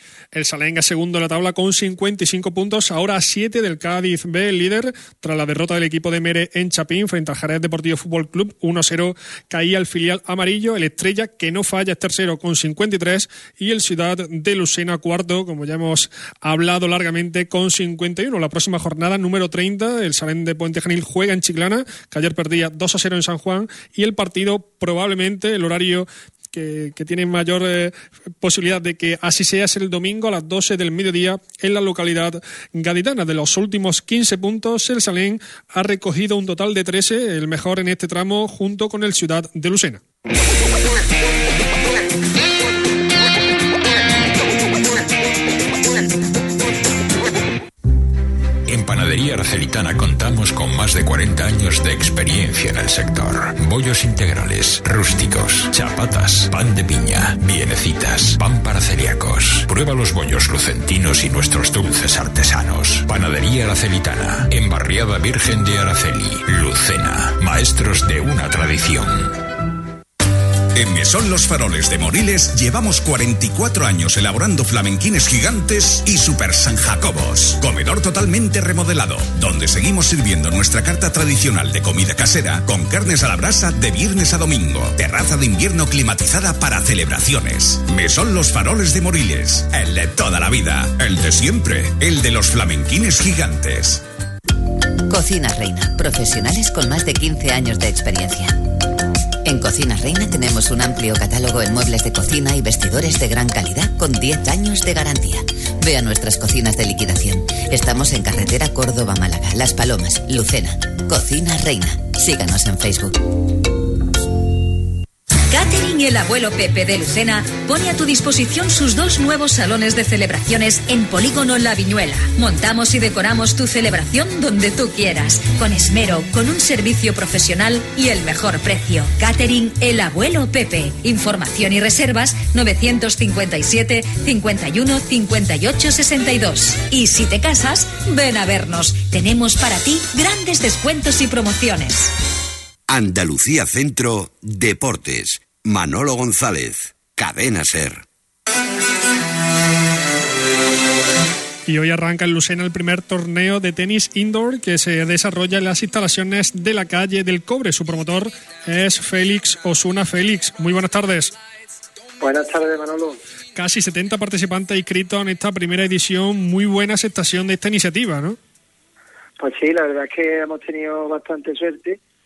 El Salenga segundo en la tabla con 55 puntos, ahora a 7 del Cádiz B, líder, tras la derrota del equipo de Mere en Chapín frente al Jerez Deportivo Fútbol Club. 1-0 caía el filial amarillo. El Estrella, que no falla, es tercero con 53. Y el Ciudad de Lucena, cuarto, como ya hemos hablado largamente, con 51. La próxima jornada, número 30, el Salén de Puente Genil juega en Chiclana, que ayer perdía 2-0 en San Juan. Y el partido, probablemente, el horario que, tiene mayor eh, posibilidad de que así sea es el domingo a las 12 del mediodía en la localidad gaditana. De los últimos 15 puntos, el Salén ha recogido un total de 13, el mejor en este tramo, junto con el Ciudad de Lucena. En Panadería Celitana contamos con más de 40 años de experiencia en el sector. Bollos integrales, rústicos, chapatas, pan de piña, bienecitas, pan para celíacos. Prueba los bollos lucentinos y nuestros dulces artesanos. Panadería La Celitana, en Barriada Virgen de Araceli, Lucena. Maestros de una tradición. En Mesón Los Faroles de Moriles llevamos 44 años elaborando flamenquines gigantes y super San Jacobos. Comedor totalmente remodelado, donde seguimos sirviendo nuestra carta tradicional de comida casera con carnes a la brasa de viernes a domingo. Terraza de invierno climatizada para celebraciones. Mesón Los Faroles de Moriles, el de toda la vida, el de siempre, el de los flamenquines gigantes. Cocina Reina, profesionales con más de 15 años de experiencia. En Cocina Reina tenemos un amplio catálogo en muebles de cocina y vestidores de gran calidad con 10 años de garantía. Ve a nuestras cocinas de liquidación. Estamos en carretera Córdoba-Málaga, Las Palomas, Lucena. Cocina Reina. Síganos en Facebook. Catering El Abuelo Pepe de Lucena pone a tu disposición sus dos nuevos salones de celebraciones en Polígono La Viñuela. Montamos y decoramos tu celebración donde tú quieras, con esmero, con un servicio profesional y el mejor precio. Catering El Abuelo Pepe. Información y reservas 957 51 58 62. Y si te casas, ven a vernos. Tenemos para ti grandes descuentos y promociones. Andalucía Centro Deportes. Manolo González, Cadena Ser. Y hoy arranca en Lucena el primer torneo de tenis indoor que se desarrolla en las instalaciones de la calle del Cobre. Su promotor es Félix Osuna Félix. Muy buenas tardes. Buenas tardes, Manolo. Casi 70 participantes inscritos en esta primera edición. Muy buena aceptación de esta iniciativa, ¿no? Pues sí, la verdad es que hemos tenido bastante suerte